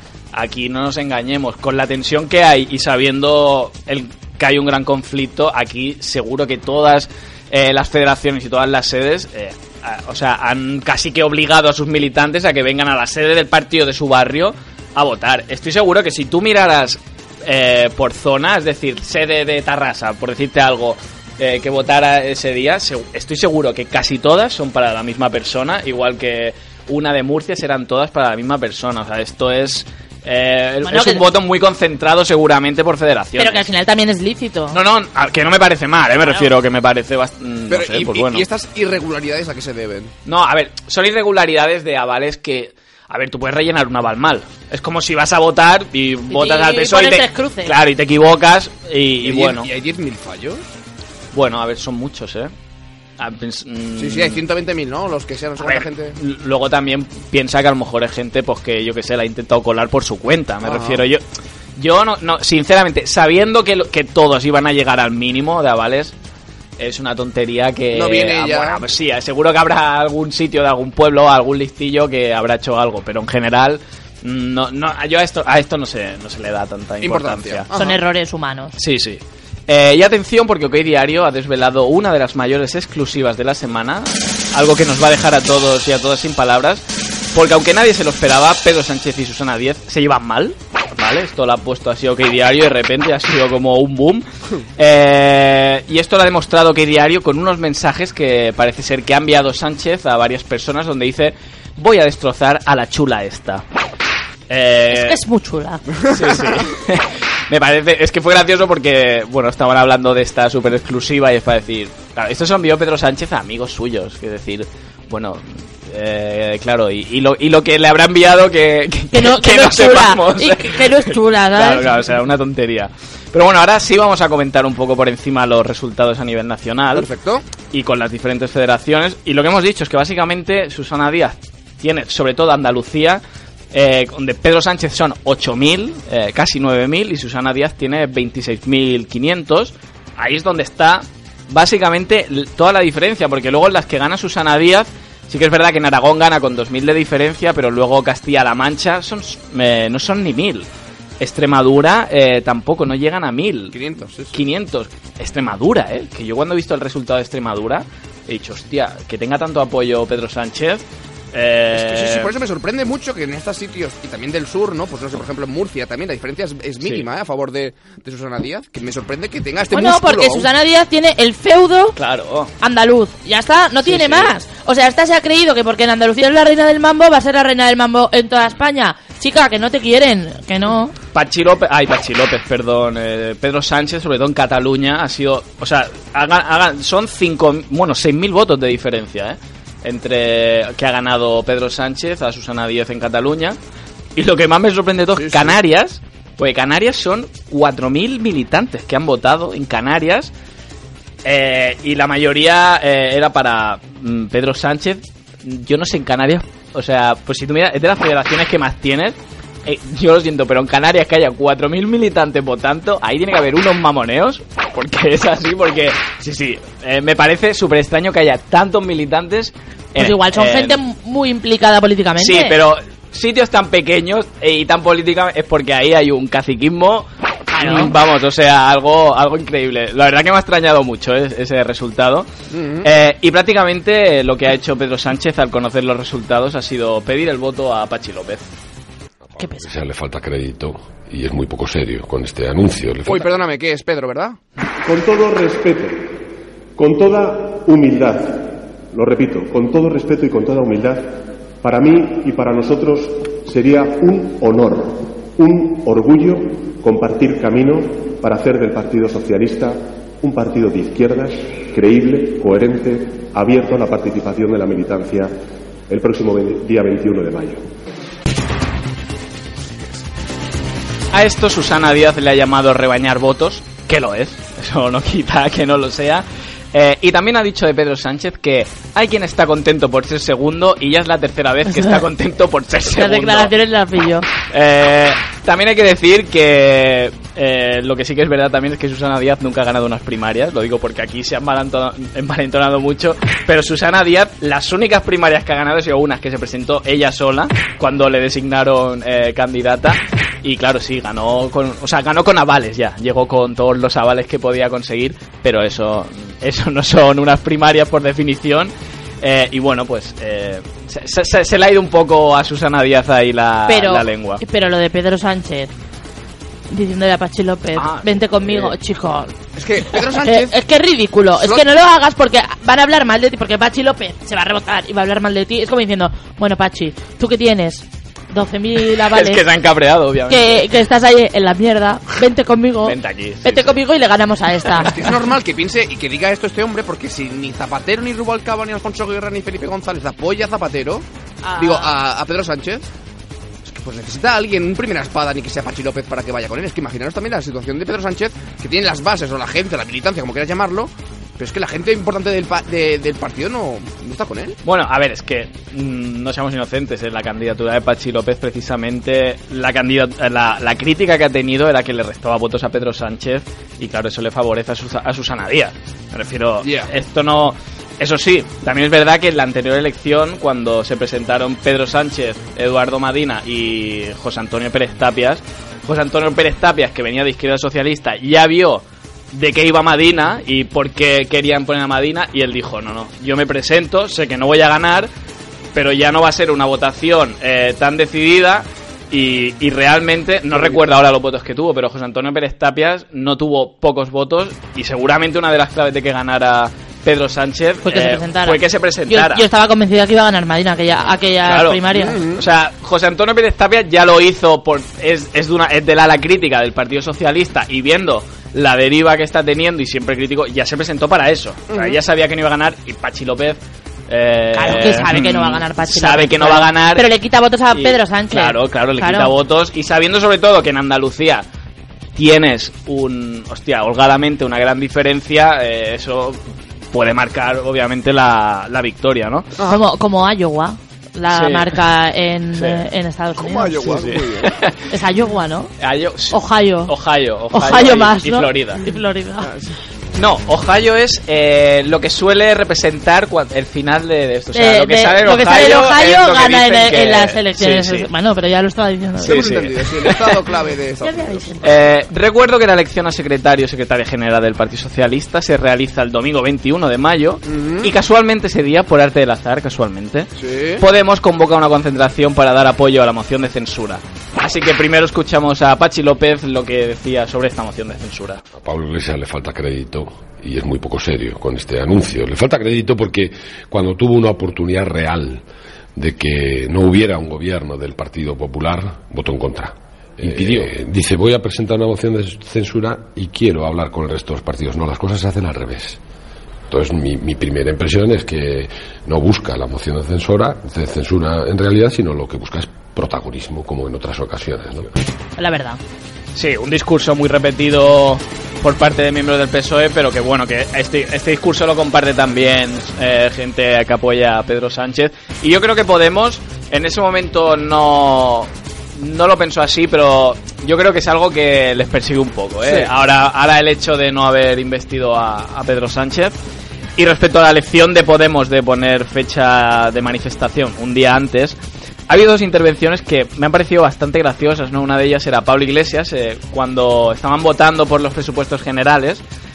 Aquí no nos engañemos, con la tensión que hay y sabiendo el, que hay un gran conflicto, aquí seguro que todas eh, las federaciones y todas las sedes, eh, o sea, han casi que obligado a sus militantes a que vengan a la sede del partido de su barrio a votar. Estoy seguro que si tú miraras eh, por zona, es decir, sede de Tarrasa, por decirte algo, eh, que votara ese día, estoy seguro que casi todas son para la misma persona, igual que una de Murcia serán todas para la misma persona. O sea, esto es, eh, Bueno, es que- un voto muy concentrado seguramente por federación. Pero que al final también es lícito. No, no, a- que no me parece mal, eh, me refiero que me parece bastante... Pero, no sé, y, pues y- bueno. y estas irregularidades a qué se deben? No, a ver, son irregularidades de avales que... A ver, tú puedes rellenar un aval mal. Es como si vas a votar y, votas al PSOE y te, claro, y te equivocas y, y ¿Y bueno. ¿Y hay 10.000 fallos? Bueno, a ver, son muchos, ¿eh? Mm, Sí, sí, hay 120.000, ¿no? Los que sean, no sé cuánta ver, gente... Luego también piensa que a lo mejor es gente, pues que yo que sé, la ha intentado colar por su cuenta. Me Ajá. refiero yo. Yo no, no, sinceramente, sabiendo que, lo- que todos iban a llegar al mínimo de avales, es una tontería que. No viene ah, ya. Bueno, pues sí, seguro que habrá algún sitio de algún pueblo, algún listillo que habrá hecho algo, pero en general. mm, No, no, yo a esto, a esto no se, no se le da tanta Importancia. importancia. Son errores humanos. Sí, sí. Eh, y atención porque OK Diario ha desvelado una de las mayores exclusivas de la semana, algo que nos va a dejar a todos y a todas sin palabras, porque aunque nadie se lo esperaba, Pedro Sánchez y Susana Díez se llevan mal, ¿vale? Esto lo ha puesto así OK Diario y de repente ha sido como un boom. Eh, y esto lo ha demostrado OK Diario con unos mensajes que parece ser que ha enviado Sánchez a varias personas donde dice voy a destrozar a la chula esta. Eh, Es que es muy chula. Sí, sí. Me parece, es que fue gracioso porque, bueno, estaban hablando de esta súper exclusiva y es para decir, claro, esto se lo envió Pedro Sánchez a amigos suyos, que decir, bueno, eh, claro, y, y lo, y lo que le habrá enviado que, que, Que no, que no es chula. sepamos. Y que, que no es chula, ¿sabes? Claro, claro, o sea, una tontería. Pero bueno, ahora sí vamos a comentar un poco por encima los resultados a nivel nacional. Perfecto. Y con las diferentes federaciones. Y lo que hemos dicho es que básicamente Susana Díaz tiene, sobre todo Andalucía, eh, donde Pedro Sánchez son 8.000, eh, casi 9.000, y Susana Díaz tiene 26.500. Ahí es donde está básicamente toda la diferencia, porque luego en las que gana Susana Díaz, sí que es verdad que en Aragón gana con 2.000 de diferencia, pero luego Castilla-La Mancha son, eh, no son ni 1.000. Extremadura eh, tampoco, no llegan a 1.000. 500, sí, sí. 500. Extremadura, ¿eh? Que yo cuando he visto el resultado de Extremadura he dicho, hostia, que tenga tanto apoyo Pedro Sánchez Eh, Es que sí, sí, por eso me sorprende mucho que en estos sitios, y también del sur, ¿no? Pues no sé, por ejemplo en Murcia también, la diferencia es, es mínima, ¿eh? A favor de, de Susana Díaz, que me sorprende que tenga este Bueno, músculo. porque Susana Díaz tiene el feudo Claro. andaluz. Ya está, no tiene sí. más. O sea, esta se ha creído que porque en Andalucía es la reina del mambo, va a ser la reina del mambo en toda España. Chica, que no te quieren, que no. Pachi López, ay, Pachi López, perdón, eh, Pedro Sánchez, sobre todo en Cataluña, ha sido, o sea, haga- haga- son cinco, bueno, 6.000 votos de diferencia, ¿eh? Entre que ha ganado Pedro Sánchez a Susana Díaz en Cataluña. Y lo que más me sorprende de todo es Canarias, pues Canarias son 4.000 militantes que han votado en Canarias. eh, y la mayoría eh, era para mm, Pedro Sánchez. Yo no sé en Canarias, o sea, pues si tú miras, es de las federaciones que más tienes. Eh, yo lo siento, pero en Canarias que haya 4.000 militantes votando, ahí tiene que haber unos mamoneos, porque es así, porque sí, sí, eh, me parece súper extraño que haya tantos militantes. Pues en- igual son en- gente muy implicada políticamente. Sí, pero sitios tan pequeños eh, y tan políticos es porque ahí hay un caciquismo. mm, Vamos, o sea, algo, algo increíble. La verdad que me ha extrañado mucho eh, ese resultado. Eh, y prácticamente lo que ha hecho Pedro Sánchez al conocer los resultados ha sido pedir el voto a Pachi López. O sea, le falta crédito y es muy poco serio con este anuncio. Le Uy, falta- perdóname, ¿qué es Pedro, verdad? Con todo respeto, con toda humildad, lo repito, con todo respeto y con toda humildad, para mí y para nosotros sería un honor, un orgullo compartir camino para hacer del Partido Socialista un partido de izquierdas, creíble, coherente, abierto a la participación de la militancia el próximo día 21 de mayo. A esto Susana Díaz le ha llamado rebañar votos, que lo es, eso no quita que no lo sea. Eh, y también ha dicho de Pedro Sánchez que hay quien está contento por ser segundo y ya es la tercera vez que está contento por ser Las segundo. declaraciones las pillo. Eh, también hay que decir que eh, lo que sí que es verdad también es que Susana Díaz nunca ha ganado unas primarias, lo digo porque aquí se han envalentona- envalentonado mucho, pero Susana Díaz las únicas primarias que ha ganado han sido unas que se presentó ella sola cuando le designaron candidata y claro, sí, ganó con, o sea, ganó con avales ya, llegó con todos los avales que podía conseguir, pero eso, eso no son unas primarias por definición. Eh, y bueno, pues eh, se, se- le ha ido un poco a Susana Díaz ahí la, pero, la lengua. pero lo de Pedro Sánchez diciéndole a Pachi López, vente conmigo, chico. Es que Pedro Sánchez... es que es ridículo. Es que no lo hagas porque van a hablar mal de ti. Porque Pachi López se va a rebotar y va a hablar mal de ti. Es como diciendo, bueno, Pachi, ¿tú qué tienes? 12.000 avales. Es que se han cabreado, obviamente. que, que estás ahí en la mierda. Vente conmigo. Vente aquí. Vente conmigo y le ganamos a esta. Es que es normal que piense y que diga esto este hombre, porque si ni Zapatero, ni Rubalcaba, ni Alfonso Guerra, ni Felipe González apoya a Zapatero, Ah. digo, a, a Pedro Sánchez, es que pues necesita a alguien, un primera espada, ni que sea Pachi López para que vaya con él. Es que imaginaros también la situación de Pedro Sánchez, que tiene las bases, o la gente, la militancia, como quieras llamarlo, pero es que la gente importante del, pa- de- del partido no, no está con él. Bueno, a ver, es que mm, no seamos inocentes. En la candidatura de Pachi López, precisamente, la, candidat- la, la crítica que ha tenido era que le restaba votos a Pedro Sánchez y, claro, eso le favorece a, Sus- a Susana Díaz. Me refiero, esto no. Eso sí, también es verdad que en la anterior elección, cuando se presentaron Pedro Sánchez, Eduardo Madina y José Antonio Pérez Tapias, José Antonio Pérez Tapias, que venía de Izquierda Socialista, ya vio de qué iba Madina y por qué querían poner a Madina y él dijo, no, no, yo me presento, sé que no voy a ganar, pero ya no va a ser una votación eh, tan decidida y, y realmente, no recuerdo ahora los votos que tuvo, pero José Antonio Pérez Tapias no tuvo pocos votos y seguramente una de las claves de que ganara Pedro Sánchez Fue que se eh, presentara. fue que se Yo, presentara. yo estaba convencida que iba a ganar Madina aquella, aquella Claro. primaria. O sea, José Antonio Pérez Tapia ya lo hizo por es, es de una es de la, la crítica del Partido Socialista y viendo la deriva que está teniendo y siempre crítico, ya se presentó para eso. O sea, ya sabía que no iba a ganar y Pachi López eh, Claro que sabe que no va a ganar Pachi Sabe López, que no va a ganar. Pero le quita votos a y- Pedro Sánchez. Claro, claro, le Claro. quita votos y sabiendo sobre todo que en Andalucía tienes un, hostia, holgadamente una gran diferencia, eh, eso puede marcar obviamente la, la victoria, ¿no? Como, como Iowa, la Sí. marca en, Sí. eh, en Estados Como Unidos. Iowa, bien. Es Iowa, ¿no? Iowa- Ohio. Ohio, Ohio, Ohio y- más, y. Florida. Y Florida. No, Ohio es eh, lo que suele representar cua- el final de, de esto. O sea, Eh, lo que de- sale en lo que sale en Ohio, Ohio es lo que gana en, dicen que- en las elecciones. Sí, sí. Bueno, pero ya lo estaba diciendo. Sí, sí. entendido, sí, el estado clave de Eh, recuerdo que la elección a secretario y secretaria general del Partido Socialista se realiza el domingo 21 de mayo y casualmente ese día, por arte del azar, casualmente, Sí. Podemos convoca una concentración para dar apoyo a la moción de censura. Así que primero escuchamos a Pachi López lo que decía sobre esta moción de censura. A Pablo Iglesias le falta crédito y es muy poco serio con este anuncio. Le falta crédito porque cuando tuvo una oportunidad real de que no hubiera un gobierno del Partido Popular, votó en contra. Impidió. Eh, dice, voy a presentar una moción de censura y quiero hablar con el resto de los partidos. No, las cosas se hacen al revés. Entonces, mi, mi primera impresión es que no busca la moción de censura, de censura en realidad, sino lo que busca es protagonismo, como en otras ocasiones. ¿no? La verdad. Sí, un discurso muy repetido por parte de miembros del PSOE, pero que bueno, que este, este discurso lo comparte también eh, gente que apoya a Pedro Sánchez. Y yo creo que Podemos en ese momento no, no lo pensó así, pero yo creo que es algo que les persigue un poco. ¿eh? Sí. Ahora, ahora el hecho de no haber investido a, a Pedro Sánchez. Y respecto a la elección de Podemos de poner fecha de manifestación un día antes, ha habido dos intervenciones que me han parecido bastante graciosas, ¿no? Una de ellas era Pablo Iglesias, eh, cuando estaban votando por los presupuestos generales,